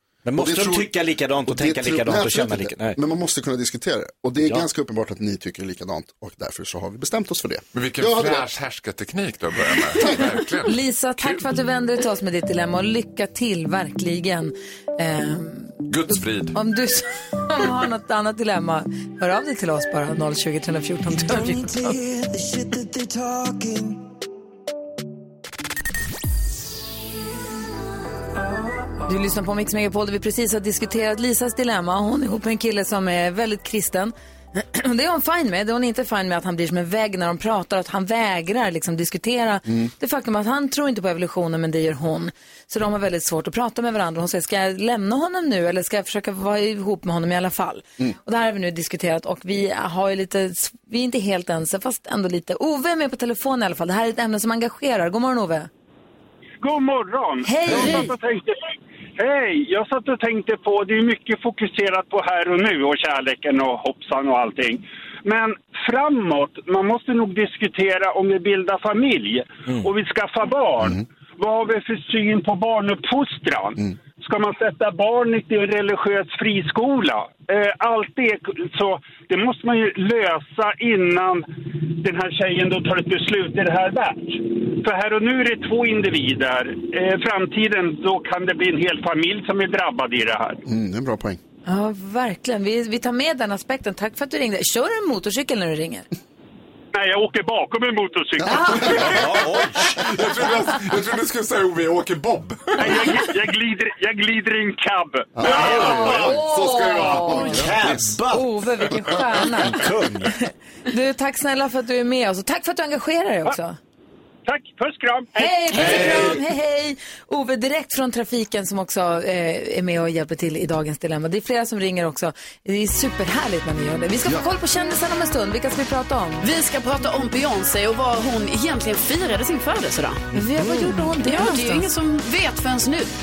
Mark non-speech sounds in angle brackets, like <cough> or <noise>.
Men Och måste det de tror- tycka likadant och, det tänka tror- likadant Nej, och absolut känna inte. likadant? Men man måste kunna diskutera det. Och det är Ja. ganska uppenbart att ni tycker likadant och därför så har vi bestämt oss för det. Men vilken Jag hade fräsch härskarteknik du har <laughs> börjat med. Verkligen. Lisa, tack för att du vände dig till oss med ditt dilemma och lycka till verkligen. Ehm, Guds frid. om du som har något annat dilemma, hör av dig till oss bara 020 314 314. Du lyssnar på Mix Megapol där vi precis har diskuterat Lisas dilemma. Hon är ihop med en kille som är väldigt kristen. <clears throat> Det är hon fine med. Det hon inte är fine med att han blir som en vägg när de pratar. Att han vägrar liksom diskutera Mm. det faktum att han tror inte på evolutionen men det gör hon. Så de har väldigt svårt att prata med varandra. Hon säger, ska jag lämna honom nu eller ska jag försöka vara ihop med honom i alla fall? Och det här har vi nu diskuterat och vi har ju lite, vi är inte helt ense fast ändå lite. Ove är med på telefon i alla fall. Det här är ett ämne som engagerar. God morgon Ove. God morgon! Hej! Jag satt och tänkte, hej! Jag satt och tänkte på, det är mycket fokuserat på här och nu och kärleken och hoppsan och allting. Men framåt, man måste nog diskutera om vi bildar familj och vi skaffar barn. Vad har vi för syn på barnuppfostran? Ska man sätta barnet i en religiös friskola? Eh, allt det, så det måste man ju lösa innan den här tjejen då tar ett beslut. Är det här värt? För här och nu är det två individer. Eh, framtiden, då kan det bli en hel familj som är drabbad i det här. Mm, det är en bra poäng. Ja, verkligen. Vi, vi tar med den aspekten. Tack för att du ringde. Kör du en motorcykel när du ringer? Nej, jag åker bakom en motorcykel. <laughs> Jag trodde, jag, jag trodde du skulle säga Ove, jag åker Bob. Nej, jag, gl- jag, glider, jag glider i en cab. Så ska det Åh, vara. <laughs> Ove, vilken stjärna. Du, tack snälla för att du är med oss och tack för att du engagerar dig också. Tack, puss kram. Hej, puss och Hej. kram, hej, hej. Ove, direkt från trafiken som också eh, är med och hjälper till i dagens dilemma. Det är flera som ringer också. Det är superhärligt när ni gör det. Vi ska få koll på kändisarna om en stund. Vilka ska vi prata om? Vi ska prata om Beyoncé och var hon egentligen firade sin födelsedag. Mm. Vad gjorde hon det Ja, det är ju någonstans? ingen som vet förrän nu.